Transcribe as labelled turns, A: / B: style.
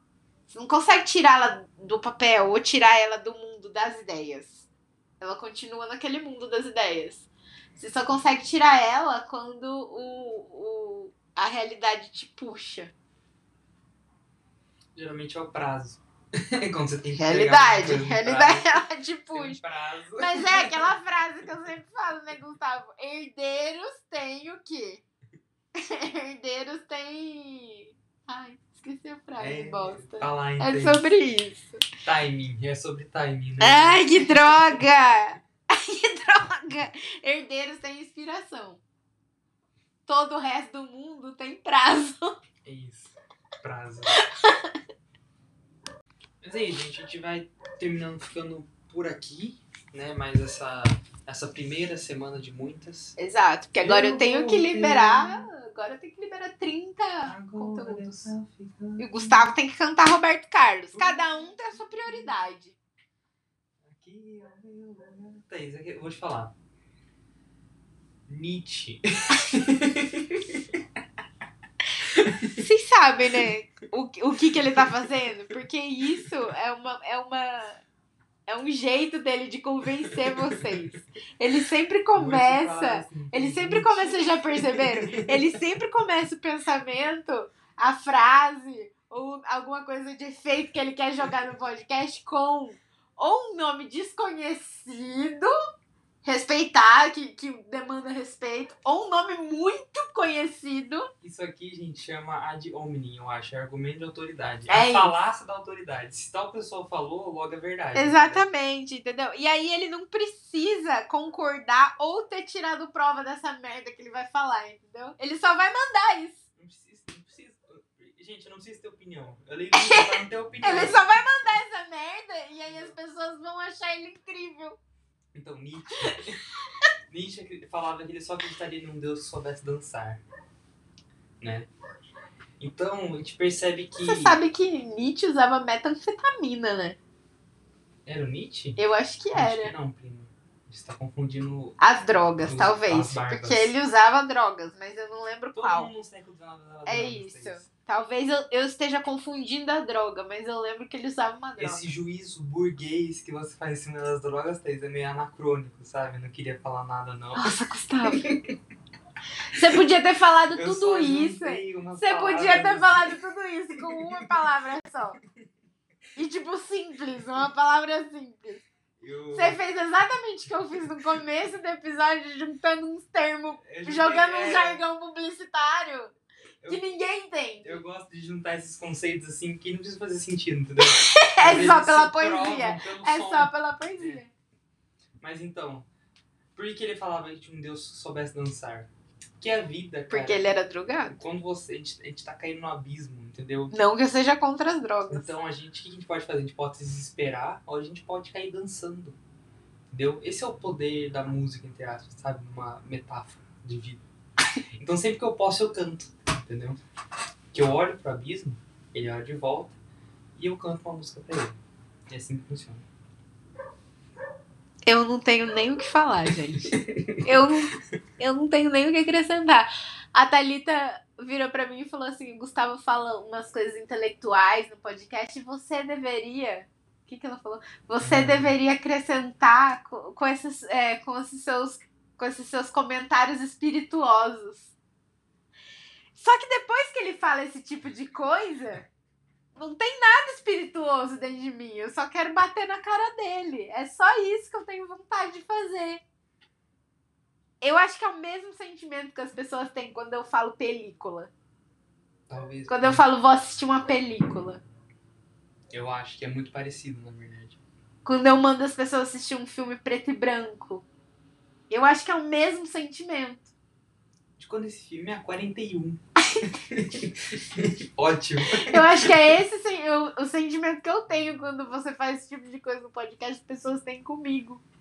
A: Você não consegue tirá-la do papel ou tirar ela do mundo das ideias. Ela continua naquele mundo das ideias. Você só consegue tirar ela quando o, o, a realidade te puxa.
B: Geralmente é o prazo. Quando você tem que pegar
A: Realidade,
B: alguma coisa no
A: realidade ela te
B: prazo, tem
A: puxa.
B: um prazo.
A: Mas é aquela frase que eu sempre falo, né, Gustavo? Herdeiros têm o quê? Herdeiros têm. Ai, esqueci a frase,
B: É,
A: bosta.
B: Tá lá,
A: É
B: entende?
A: sobre isso.
B: Timing. É sobre timing, né?
A: Ai, que droga! Ai, que droga! Herdeiros têm inspiração. Todo o resto do mundo tem prazo.
B: É isso. Prazo. Mas é isso, gente. A gente vai terminando ficando por aqui, né? Mas essa, essa primeira semana de muitas.
A: Exato, porque agora eu tenho que
B: Eu vou
A: liberar. Agora eu tenho que liberar 30
B: Agora eu
A: conteúdos.
B: só fico
A: E o Gustavo tem que cantar Roberto Carlos. Cada um tem a sua prioridade.
B: aqui, ao meu lugar. Thaís, aqui, eu vou te falar. Nietzsche.
A: Vocês sabem, né? O, que- o que, que ele tá fazendo? Porque isso é uma. É uma... É um jeito dele de convencer vocês. Ele sempre
B: Vou te falar
A: começa.
B: assim,
A: Ele sempre
B: Nietzsche.
A: começa, vocês já perceberam? Ele sempre começa o pensamento, a frase, ou alguma coisa de efeito que ele quer jogar no podcast com ou um nome desconhecido, respeitar, que, que demanda respeito, ou um nome muito conhecido.
B: Isso aqui, gente, chama ad hominem, eu acho. É argumento de autoridade.
A: É
B: É a
A: isso.
B: falácia da autoridade. Se tal pessoa falou, logo é verdade.
A: Exatamente, entendeu? E aí ele não precisa concordar ou ter tirado prova dessa merda que ele vai falar, entendeu? Ele só vai mandar isso.
B: Não precisa, não precisa. Gente, eu não preciso ter opinião. Eu leio livro pra não ter opinião.
A: Ele só vai mandar essa merda e aí as pessoas vão achar ele incrível.
B: Então, Nietzsche. Nietzsche acri- falava que ele só acreditaria num Deus que soubesse dançar. Né? Então, a gente percebe que.
A: Você sabe que Nietzsche usava metanfetamina, né?
B: Era o Nietzsche?
A: Eu acho que
B: Acho que
A: era.
B: não, primo. Você tá confundindo.
A: As drogas,
B: Os-
A: talvez.
B: as barbas.
A: Porque ele usava drogas, mas eu não lembro
B: Todo
A: qual.
B: mundo no século XIX usava
A: É
B: drogas,
A: isso.
B: Thaís.
A: Talvez eu, eu esteja confundindo a droga, mas eu lembro que ele usava uma droga.
B: Esse juízo burguês que você faz em cima das drogas, Thaís, é meio anacrônico, sabe? Eu não queria falar nada, não.
A: Nossa, Gustavo. Você podia ter falado
B: Eu
A: tudo
B: só
A: isso.
B: juntei umas
A: Você podia ter
B: palavras.
A: falado tudo isso com uma palavra só. E tipo, simples, uma palavra simples.
B: Eu-
A: Você fez exatamente o que eu fiz no começo do episódio, juntando uns termos,
B: eu juntei-
A: jogando um
B: é,
A: jargão publicitário que
B: Eu-
A: ninguém entende.
B: Eu gosto de juntar esses conceitos assim que não precisa fazer sentido, entendeu? Às
A: É
B: vezes
A: só
B: eles
A: pela
B: se provam
A: poesia.
B: pelo
A: É
B: som.
A: só pela poesia.
B: Mas então, por que ele falava que um Deus soubesse dançar? Porque a vida, cara,
A: Porque ele é era drogado.
B: quando você. A gente, a gente tá caindo no abismo, entendeu?
A: Não que eu seja contra as drogas.
B: Então a gente, o que a gente pode fazer? A gente pode se desesperar ou a gente pode cair dançando. Entendeu? Esse é o poder da música, entre aspas, sabe? Uma metáfora de vida. Então sempre que eu posso, eu canto, entendeu? Que eu olho pro abismo, ele olha de volta e eu canto uma música pra ele. E é assim que funciona.
A: Eu não tenho nem o que falar, gente. Eu não, eu não tenho nem o que acrescentar. A Thalita virou pra mim e falou assim: Gustavo fala umas coisas intelectuais no podcast e você deveria. O que, que ela falou? Você
B: Hum.
A: deveria acrescentar co- com, esses, é, com, esses seus, com esses seus comentários espirituosos. Só que depois que ele fala esse tipo de coisa, não tem nada espirituoso dentro de mim. Eu só quero bater na cara dele. É só isso que eu tenho vontade de fazer. Eu acho que é o mesmo sentimento que as pessoas têm quando eu falo película.
B: Talvez.
A: Quando eu falo vou assistir uma película.
B: Eu acho que é muito parecido, na verdade.
A: Quando eu mando as pessoas assistir um filme preto e branco. Eu acho que é o mesmo sentimento.
B: De quando esse filme é a 41. Ótimo.
A: Eu acho que é esse sen- o, o sentimento que eu tenho quando você faz esse tipo de coisa no podcast, as pessoas têm comigo.